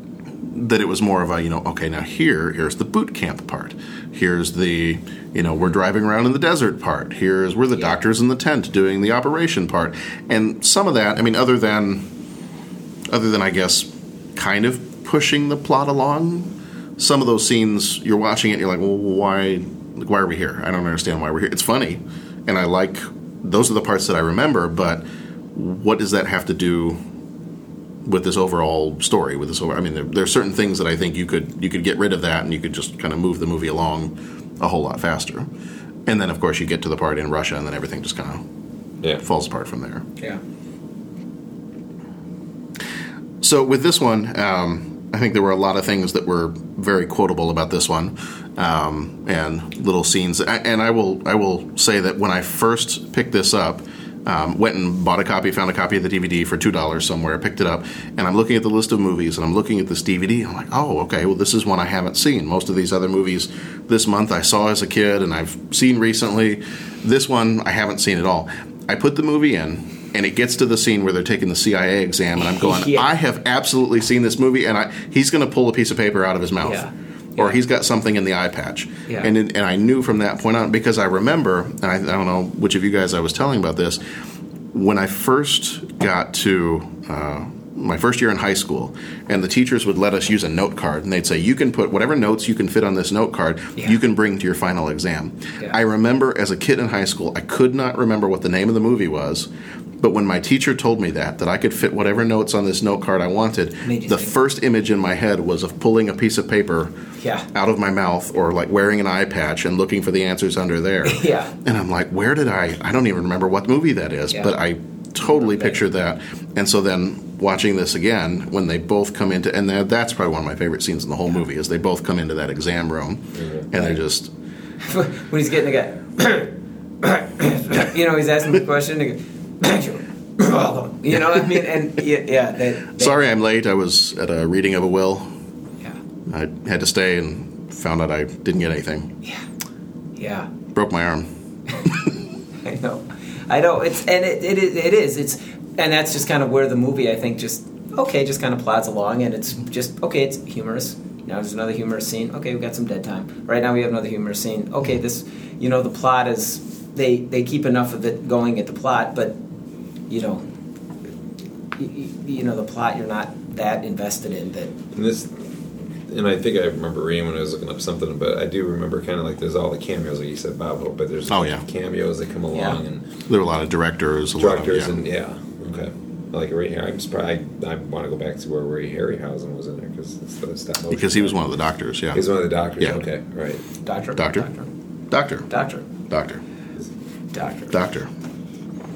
that it was more of a you know, okay, now here here's the boot camp part. Here's the you know we're driving around in the desert part. Here's we're the doctors in the tent doing the operation part, and some of that. I mean, other than other than I guess kind of pushing the plot along. Some of those scenes you're watching it, and you're like, well, why? Like, why are we here? I don't understand why we're here. It's funny, and I like those are the parts that I remember. But what does that have to do with this overall story? With this, over, I mean, there, there are certain things that I think you could you could get rid of that, and you could just kind of move the movie along a whole lot faster. And then, of course, you get to the part in Russia, and then everything just kind of Yeah. falls apart from there. Yeah. So with this one, um, I think there were a lot of things that were very quotable about this one, um, and little scenes. And I will I will say that when I first picked this up, um, went and bought a copy, found a copy of the DVD for two dollars somewhere, picked it up, and I'm looking at the list of movies, and I'm looking at this DVD, I'm like, oh, okay, well, this is one I haven't seen. Most of these other movies this month I saw as a kid, and I've seen recently. This one I haven't seen at all. I put the movie in. And it gets to the scene where they're taking the CIA exam, and I'm going, Yeah. I have absolutely seen this movie, and I, he's going to pull a piece of paper out of his mouth, Yeah. Or he's got something in the eye patch, Yeah. and and I knew from that point on because I remember, and I, I don't know which of you guys I was telling about this, when I first got to uh, my first year in high school, and the teachers would let us use a note card, and they'd say, "You can put whatever notes you can fit on this note card, Yeah. you can bring to your final exam." Yeah. I remember as a kid in high school, I could not remember what the name of the movie was. But when my teacher told me that, that I could fit whatever notes on this note card I wanted, the think. first image in my head was of pulling a piece of paper Yeah. out of my mouth or like wearing an eye patch and looking for the answers under there. Yeah. And I'm like, where did I? I don't even remember what movie that is, Yeah. but I totally pictured that. And so then watching this again, when they both come into, and that- that's probably one of my favorite scenes in the whole movie, is they both come into that exam room, mm-hmm. and they're just, when he's getting a guy, you know, he's asking the question. And he goes, you know, what I mean, and yeah, yeah they, they, sorry I'm late. I was at a reading of a will. Yeah. I had to stay and found out I didn't get anything. yeah, Yeah. Broke my arm. I know, I know. It's and it, it is it is it's and that's just kind of where the movie I think just okay just kind of plods along and it's just okay it's humorous. Now there's another humorous scene. Okay, we got some dead time. Right now we have another humorous scene. Okay, this you know the plot is they they keep enough of it going at the plot, but you know you, you know the plot you're not that invested in that And this, and I think I remember reading when I was looking up something, but I do remember kind of like there's all the cameos, like you said, Bob Hope, but there's Oh, yeah. cameos that come along Yeah. and There were a lot of directors. A lot of- directors yeah. and yeah, okay. Like Ray Harry, I'm surprised. I, I want to go back to where Ray Harryhausen was in there because it's the stop motion. because he was one of the doctors. Yeah, He's one of the doctors. Yeah. Okay, right. doctor Doctor? doctor doctor, doctor doctor. doctor doctor.